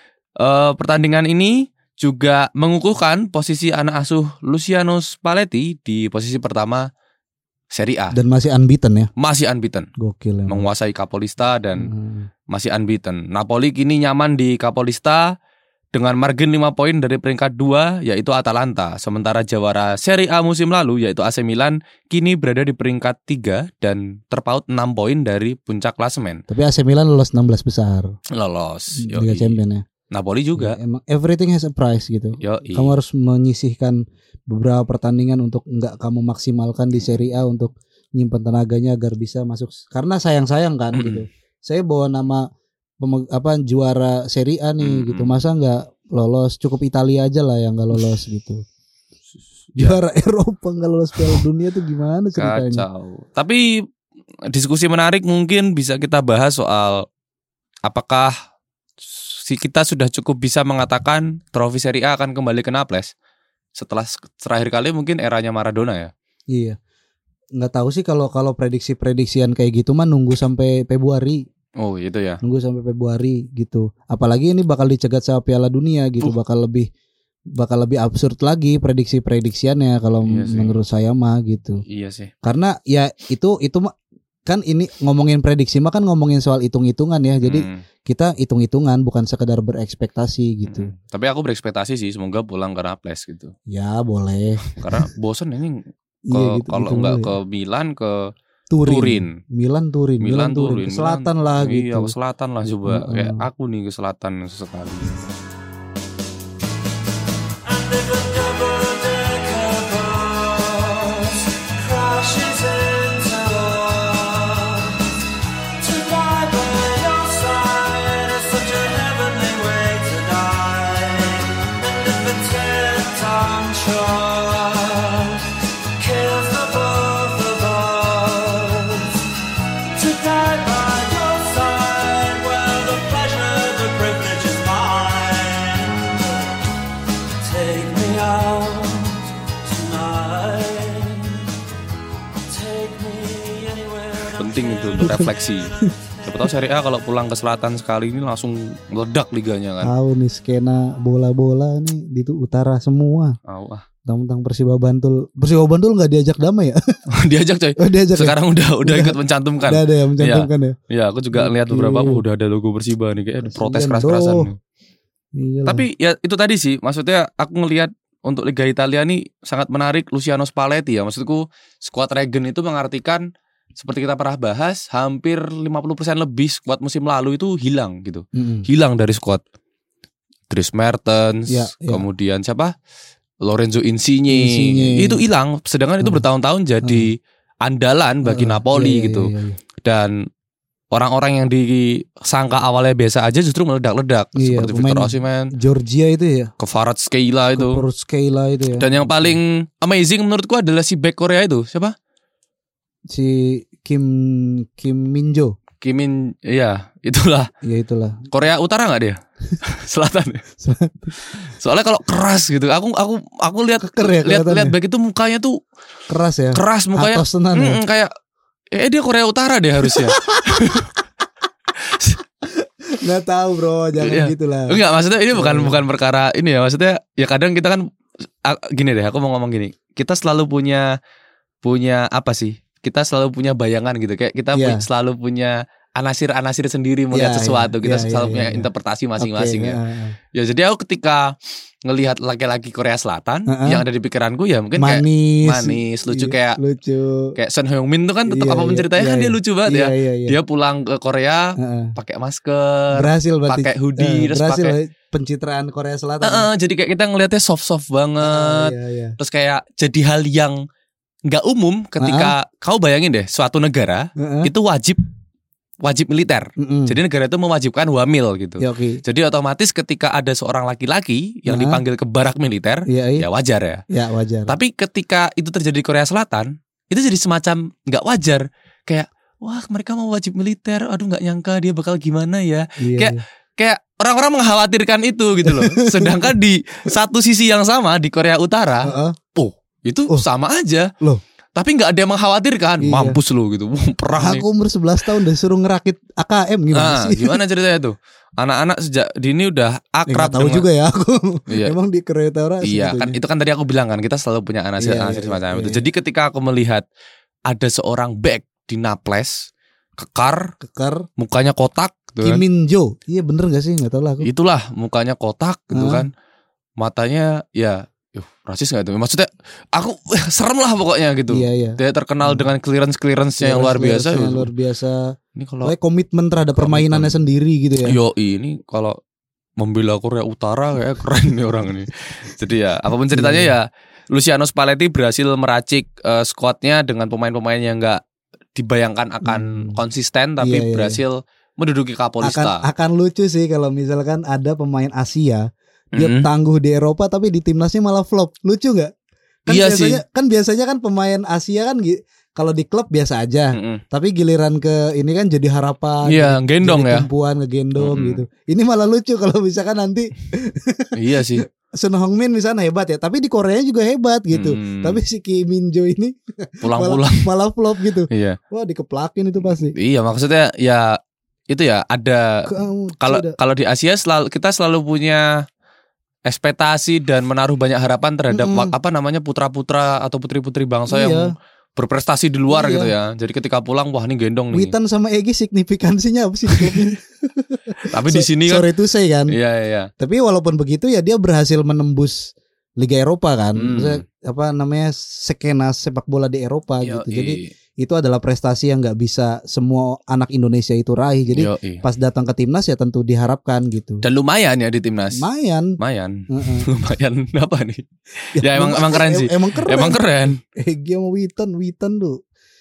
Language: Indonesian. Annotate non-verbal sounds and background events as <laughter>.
Eh, pertandingan ini juga mengukuhkan posisi anak asuh Luciano Spalletti di posisi pertama Serie A. Dan masih unbeaten ya. Masih unbeaten, Gokil emang. menguasai Kapolista dan Hmm. masih unbeaten. Napoli kini nyaman di Kapolista dengan margin 5 poin dari peringkat 2 yaitu Atalanta. Sementara jawara Serie A musim lalu yaitu AC Milan kini berada di peringkat 3 dan terpaut 6 poin dari puncak klasemen. Tapi AC Milan lolos 16 besar Lolos. di Yoi. Liga Champion ya. Napoli juga. Emang everything has a price gitu. Yoi. Kamu harus menyisihkan beberapa pertandingan untuk nggak kamu maksimalkan di Serie A untuk nyimpan tenaganya agar bisa masuk karena sayang-sayang kan Mm-mm. gitu. Saya bawa nama pemeg- apa juara Serie A nih Mm-mm. gitu. Masa nggak lolos? Cukup Italia aja lah yang nggak lolos gitu. <laughs> Ya. Juara Eropa nggak lolos Piala Dunia tuh gimana ceritanya? Kacau. Tapi diskusi menarik mungkin bisa kita bahas soal apakah si kita sudah cukup bisa mengatakan trofi Serie A akan kembali ke Naples setelah s- terakhir kali mungkin eranya Maradona ya. Iya. Nggak tahu sih kalau kalau prediksi-prediksian kayak gitu mah nunggu sampai Februari, Oh, gitu ya. nunggu sampai Februari gitu. Apalagi ini bakal dicegat sama Piala Dunia gitu, Uh. bakal lebih bakal lebih absurd lagi prediksi-prediksiannya kalau Iya sih. menurut saya mah gitu. Iya sih. Karena ya itu itu mah kan ini ngomongin prediksi mah kan ngomongin soal hitung-hitungan ya. Jadi Hmm. kita hitung-hitungan bukan sekedar berekspektasi gitu. Mm. Tapi aku berekspektasi sih semoga pulang ke Naples gitu. Ya boleh. <laughs> Karena bosen ini Iya, ke- gitu- kalau gitu nggak boleh. ke Milan ke Turin. Turin. Milan Turin, Milan, Milan Turin, Turin, ke selatan lah gitu. Iya ke selatan lah coba. Mm-mm. Kayak aku nih ke selatan sesekali. Take me out tonight. Take me anywhere. Penting itu untuk refleksi. Siapa tahu Serie A kalau pulang ke selatan sekali ini langsung meledak liganya kan. Tahu nih skena bola-bola nih di tu- utara semua. Ah, wah. <laughs> Tentang Persiba Bantul. Persiba Bantul nggak diajak damai ya? <laughs> Diajak coy. Oh, diajak. ya? Sekarang kan? udah udah Udah. ikut mencantumkan. Udah ada ya mencantumkan ya. Ya, aku juga Oke. lihat beberapa "Wah, udah ada logo Persiba nih kayak Kasian protes dong. keras-kerasan. Iyalah. Tapi ya itu tadi sih, maksudnya aku ngelihat untuk Liga Italia nih sangat menarik Luciano Spalletti ya. Maksudku skuad Regen itu mengartikan seperti kita pernah bahas, hampir 50% lebih skuad musim lalu itu hilang gitu. Mm-mm. Hilang dari skuad. Dries Mertens, Ya, ya. kemudian siapa? Lorenzo Insigne. Insigne. Itu hilang, sedangkan itu Hmm. bertahun-tahun jadi andalan bagi Heeh, Napoli iya, iya, gitu. iya, iya. Dan orang-orang yang disangka awalnya biasa aja justru meledak-ledak Iya, seperti Victor pemain- Osimhen, Georgia itu ya, Kvarat Skeila itu. Koporskela itu ya. Dan yang paling amazing menurutku adalah si back Korea itu. Siapa? si Kim Kim Minjo, Kimin ya, itulah. ya itulah. <laughs> Korea Utara nggak dia? <laughs> Selatan. ya? Selatan. Soalnya kalau keras gitu. Aku aku aku lihat Keker ya lihat kelihatannya. lihat back itu mukanya tuh Keras ya. keras mukanya. Atos tenan ya. Mm-mm, kayak eh dia Korea Utara deh <laughs> harusnya. Nggak tahu bro, jangan gitu Iya. gitulah. Enggak, maksudnya ini Iya. bukan bukan perkara ini ya. Maksudnya ya kadang kita kan a- gini deh, aku mau ngomong gini. Kita selalu punya punya apa sih? Kita selalu punya bayangan gitu. Kayak kita pu- Iya. selalu punya anasir-anasir sendiri melihat Iya, sesuatu. iya, Kita iya, selalu iya, punya iya. interpretasi Oke, masing-masing ya. iya, iya. Ya jadi aku ketika ngelihat laki-laki Korea Selatan Heeh. yang ada di pikiranku ya mungkin kayak Manis. manis, lucu Iya, kayak lucu. kayak Son Heung Min tuh kan tetap Iya, apa iya, menceritanya iya, kan dia iya. lucu banget iya, ya. iya, Ah, iya. Dia pulang ke Korea Heeh. pakai masker, berhasil berarti. pakai hoodie, Eh, terus berhasil pakai- ya, pencitraan Korea Selatan. Heeh, jadi kayak kita ngelihatnya soft-soft Ah, banget. iya, iya. Terus kayak jadi hal yang nggak umum ketika kau bayangin deh suatu negara Heeh. itu wajib wajib militer. Mm-mm. Gitu. Jadi negara itu mewajibkan wamil gitu. Ya, oke. Jadi otomatis ketika ada seorang laki-laki yang Heeh. dipanggil ke barak militer, Iya, iya. ya wajar ya. Ya, wajar. Tapi ketika itu terjadi di Korea Selatan, itu jadi semacam nggak wajar. Kayak wah mereka mau wajib militer, aduh nggak nyangka dia bakal gimana ya. Iya, kayak- iya. kayak orang-orang mengkhawatirkan itu gitu <laughs> loh. Sedangkan di satu sisi yang sama di Korea Utara Heeh. itu Oh. sama aja. Loh. Tapi nggak ada yang mengkhawatirkan. Iya. Mampus lu gitu. <laughs> Wah, Perang nih. Aku umur 11 tahun udah suruh ngerakit AKM gimana Ah, sih? <laughs> gimana ceritanya tuh? Anak-anak sejak dini Ya, udah nggak akrab tahu dengan- juga ya aku. Iya. Emang di Korea Utara gitu ya. Iya, kan sebetulnya. itu kan tadi aku bilang kan kita selalu punya anasir Iya, anasir iya, semacam iya, itu. iya. Jadi ketika aku melihat ada seorang back di Naples kekar, kekar mukanya kotak gitu Kim kan. Min Jo. Iya bener gak sih? Gak tau lah aku. itulah mukanya kotak gitu Heeh. kan matanya ya yuh, rasis nggak itu maksudnya aku <laughs> serem lah pokoknya gitu Iya iya. dia terkenal Hmm. dengan clearance clearance-nya yang luar biasa Clearance-nya gitu. luar biasa. ini kalau Iya, Pokoknya komitmen terhadap permainannya sendiri gitu ya. yo ini kalau membela Korea Utara kayak keren nih orang ini jadi ya apapun ceritanya Iya. ya Luciano Spalletti berhasil meracik eh, squadnya dengan pemain-pemain yang nggak dibayangkan akan Hmm. konsisten Iya, tapi iya, iya. berhasil menduduki Akan kapolista akan lucu sih kalau misalkan ada pemain Asia dia Mm-mm. tangguh di Eropa tapi di timnasnya malah flop. Lucu nggak? Kan Iya biasanya kan biasanya kan pemain Asia kan gi- kalau di klub biasa aja, Mm-mm. tapi giliran ke ini kan jadi harapan. Mm. Hmm. iya jadi- gitu. gendong jadi ya tumpuan ngegendong Mm-mm. gitu. Ini malah lucu kalau misalkan nanti iya sih Sun Hongmin misalnya hebat ya, tapi di Korea juga hebat gitu. Mm. Tapi si Kim Min Jo ini pulang-pulang <laughs> malah flop gitu. Iya. Wah dikeplakin itu pasti. Iya, maksudnya ya itu ya ada Kamu kalau tidak- kalau di Asia selalu kita selalu punya ekspektasi dan menaruh banyak harapan terhadap Mm-mm. wa- apa namanya putra-putra atau putri-putri bangsa Iya. yang berprestasi di luar Iya. gitu ya. Jadi ketika pulang wah ini gendong nih. Witan sama Egi signifikansinya <laughs> apa sih? di klub ini? Tapi di sini kan Sorry to say kan. Iya iya. iya. Tapi walaupun begitu ya dia berhasil menembus Liga Eropa kan. Hmm. Maksudnya, apa namanya skena sepak bola di Eropa gitu. Yoi. Jadi itu adalah prestasi yang nggak bisa semua anak Indonesia itu raih. Jadi Yoi. pas datang ke timnas ya tentu diharapkan gitu. dan lumayan ya di timnas. Lumayan. Lumayan. Heeh. Lumayan apa nih? <laughs> Ya, emang- lumayan. emang keren sih. Emang keren. Emang keren. Egi sama Witan, Witan tuh